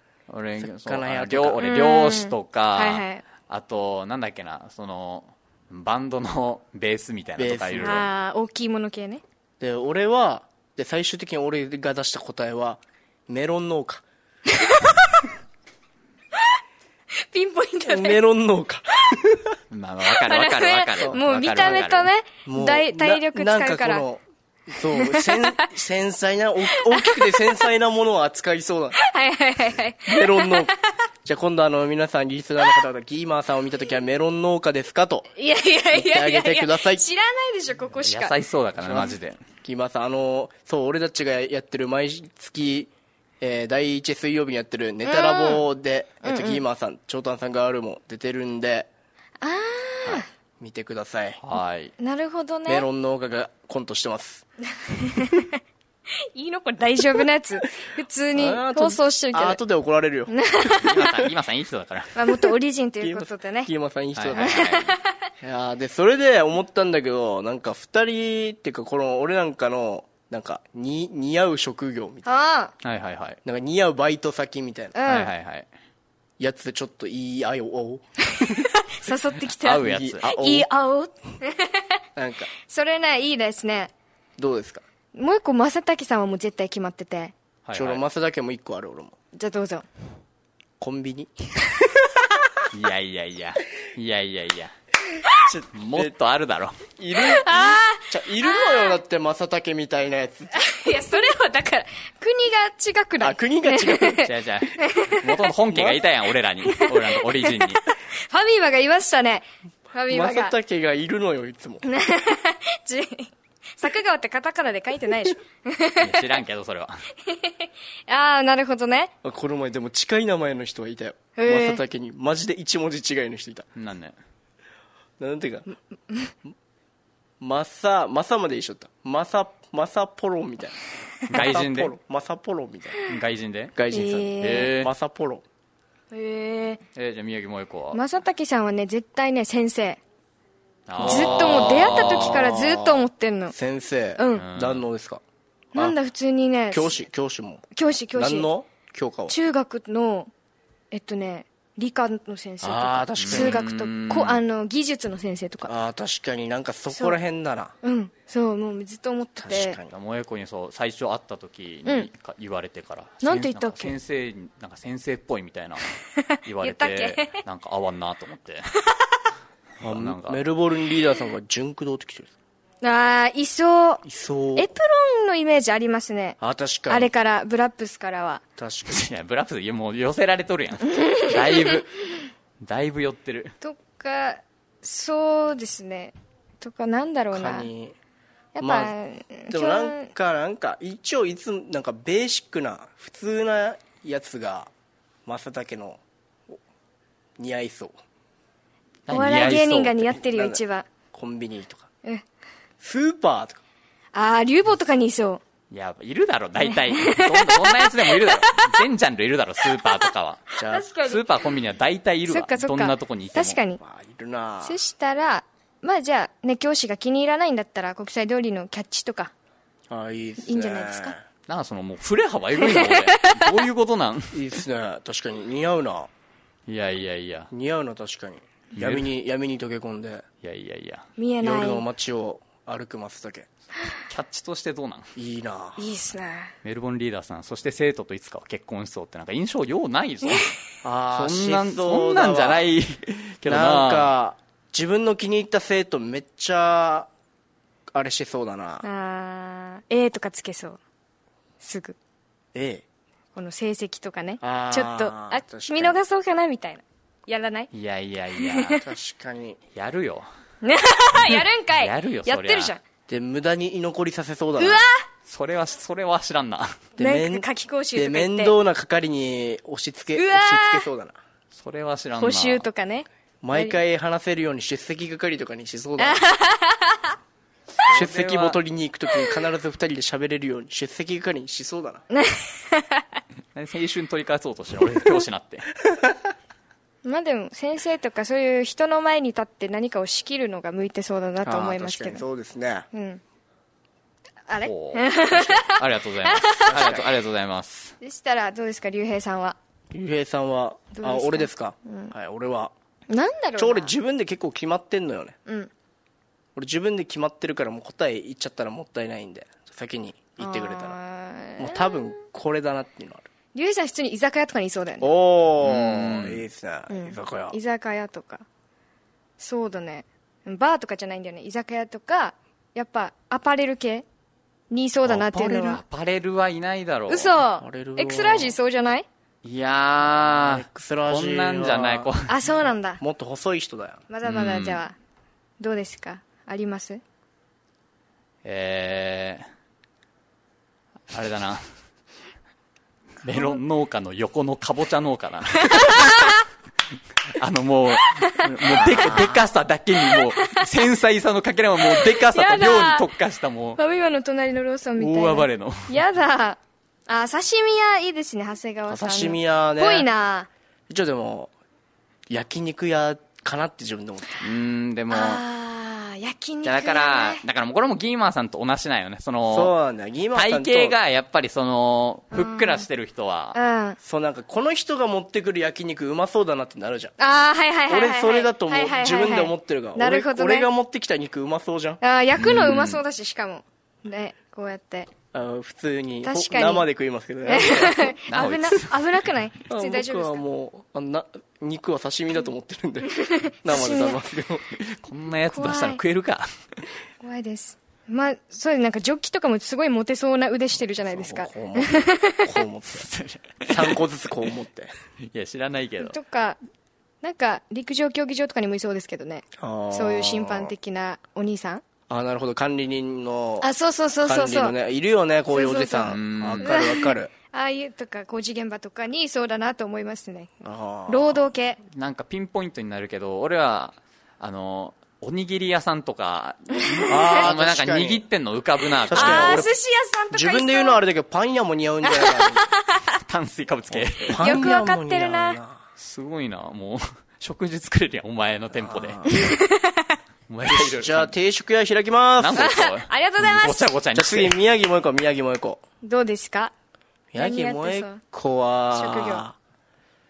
俺そう魚屋あのとか漁俺漁師とか、うんはいはいあとなんだっけなそのバンドのベースみたいなのとかベいーろいろああ大きいもの系ねで俺はで最終的に俺が出した答えはメロン農家ピンポイントでメロン農家まあ、わかるわかるわかる。 もう見た目とねもう大な体力使なんうからこのそうせん 繊細なお大きくて繊細なものを扱いそうなはいはいはいはいメロン農家じゃあ今度あの皆さんリスナーの方々ギーマーさんを見た時はメロン農家ですかといやいやいやい言ってあげやてください知らないでしょここし野か菜そうだからねマジでギーマーさんあのそう俺たちがやってる毎月、えー第1水曜日にやってるネタラボで、えっと、ギーマーさん長丹さんガールも出てるんであ見てくださいはいあなるほどねメロン農家がコントしてますいいのこれ大丈夫なやつ普通にあー後放送してるけどあ後で怒られるよ今さん今さんいい人だからまあ、もっとオリジンということでねギーマーさんいい人はいだはいね、はいいやーでそれで思ったんだけどなんか2人っていうかこの俺なんかのなんかに似合う職業みたいあはいはいはいななんか似合うバイト先みたいなあうん、はいはいはいやつでちょっといいあよおう誘ってきた合うやいいつあおういい青なんかそれねいいですねどうですかもう一個正滝さんはもう絶対決まっててはいちょうどマスだけも1個ある俺もじゃあどうぞコンビニいやいやいやいやいやいやもっとあるだろ いるじゃいるのよだってマサタケみたいなやついやそれはだから国が違くないあ国が違 うねファ違う違う元の本家がいた やん俺らに俺らのオリジンにミマがいましたねファミママサがタケがいるのよいつもじ 作川ってカタカナで書いてないでしょいや知らんけどそれはああなるほどねあこの前でも近い名前の人はいたよへーマサタケにマジで一文字違いの人いたなんねなんていうかマサマサまで一緒だったマサマサポロみたいな外人でマサポロマサポロみたいな外人で外人さんへで、えーマサポロへええーじゃあ宮城萌子は正滝さんはね絶対ね先生あーずっともう出会った時からずっと思ってんの先生うん何のですかなんだ普通にね教師教師も教師教師何の教科は中学のえっとね理科の先生とあかー確かに数学とうんかこあの技術の先生とかああ確かになんかそこら辺だなうんそうもうずっと思ってて確かに萌子にそう最初会った時うんにか言われてから、なんて言ったっけ先生になんか先生っぽいみたい な言われ言ってたっなんか合わんなと思ってあなんかメルボルンリーダーさんが純駆動ってきてるああいそういそうエプロンのイメージありますねあ確かにあれからブラップスからは確いかやブラップスいやもう寄せられとるやんにだいぶだいぶ寄ってるとかそうですねとかなんだろうな他やっにぱ、まあでもなん基かなんか一応いつもなんかベーシックな普通なやつが正竹のお似合いそう本お笑い芸人が似合っってるよなんだ一番コンビニとかうんスーパーとかああ流暴とかにいそういやいるだろ大体どんどんなやつでもいるだろ全ジャンルいるだろスーパーとかはじゃあ確かにスーパーコンビニは大体いるそわっかそっかどんなとこにいても確かにまあいるなそしたらまあじゃあね教師が気に入らないんだったら国際通りのキャッチとかあいいっすねいいんじゃないですかなんかそのもう振れ幅えぐいな俺どういうことなんいいっすね確かに似合うないやいやいや似合うな確かに闇に闇に溶け込んでいやいやいや見えない夜の街を歩く松竹キャッチとしてどうなんいいないいっすねメルボンリーダーさんそして生徒といつかは結婚しそうってなんか印象ようないぞあーそんなんしそうだわそんなんじゃないけどななんか自分の気に入った生徒めっちゃあれしそうだなあー A とかつけそうすぐええこの成績とかねちょあーっとあ確か見に逃そうかなみたいなやらない いやいやいや確かにやるよやるんかいやるよそりやゃってるじゃんで無駄に居残りさせそうだなうわそれはそれは知らんな でなんか面夏期講習とか言でって面倒な係に押し付けうわ押ーし付けそうだなそれは知らんな補習とかね毎回話せるように出席係とかにしそうだな出席も取りに行くときに必ず二人で喋れるように出席係にしそうだな何青春取り返そうとしてる俺教師なって まあでも先生とかそういう人の前に立って何かを仕切るのが向いてそうだなと思いますけあー確かにどそうですねうんあれおーありがとうございますありがとうありがとうございますでしたらどうですか竜兵さんは竜兵さんはどうですかあ俺ですか、はい俺はなんだろうなちょ俺自分で結構決まってんのよねうん俺自分で決まってるからもう答え言っちゃったらもったいないんで先に言ってくれたららもう多分これだなっていうのある竜兵さん普通に居酒屋とかにいそうだよねおおいいですねうん居酒屋居酒屋とかそうだねバーとかじゃないんだよね居酒屋とかやっぱアパレル系にいそうだなっていうのアはパレルはいないだろう嘘パレルはエクスラージいそうじゃないいやーエクスラーこジんなんじゃないこあそうなんだもっと細い人だよまだまうだんじゃあどうですかありますえー、あれだなメロン農家の横のかぼちゃ農家 だなあのもうもうでかでかさだけにもう繊細さのかけらはもうでかさとやだ量に特化したもファミマの隣のローソうンみたいな大暴れのやだあ刺身屋いいですね長谷川さんの刺身屋ねぽいな一応でも焼肉屋かなって自分で思ってうーんでもあー焼肉じゃ屋あだからねだからもうこれもギーマーさんと同じなんよねそのそうなんだよギーマさんと体型がやっぱりそのふっくらしてる人は、うんそうなんかこの人が持ってくる焼肉うまそうだなってなるじゃんあーはいはいはいはい、は俺い、それだと思うはいはいはい自はい分で思ってるがなるほど、ね、俺俺が持ってきた肉うまそうじゃんあー焼くのうまそうだししかもねこうや ってあの普通に確かに生で食いますけどね危なおいな危なくない普通に大丈夫ですかあ僕はもうあのな肉は刺身だと思ってる んで生で食べますけどこんなやつ出したら食えるか 怖いですまあそうですなんかジョッキとかもすごいモテそうな腕してるじゃないですかこう持ってこう持って3個ずつこう持っていや知らないけどとかなんか陸上競技場とかにもいそうですけどねそういう審判的なお兄さんあなるほど管理人のあそうそうそうそ管う理そう、のねいるよねこういうおじそうそうさそうんわかるわかるああいうとか工事現場とかにいそうだなと思いますねあー労働系なんかピンポイントになるけど俺はあのおにぎり屋さんとかあーお前なんか確かに握ってんの浮かぶな確かにああー寿俺司屋さんとかい自そう分で言うのはあれだけどパン屋も似合うんじゃないかな炭水化物系パン屋も似合う よくわかってるなすごいなもう食事作れるやんお前の店舗でお前がいろいろじゃあ定食屋開きます何じ個ゃですかありがとうございますごちゃごちゃにあして次宮城萌子宮城萌子どうですか宮城萌子は職業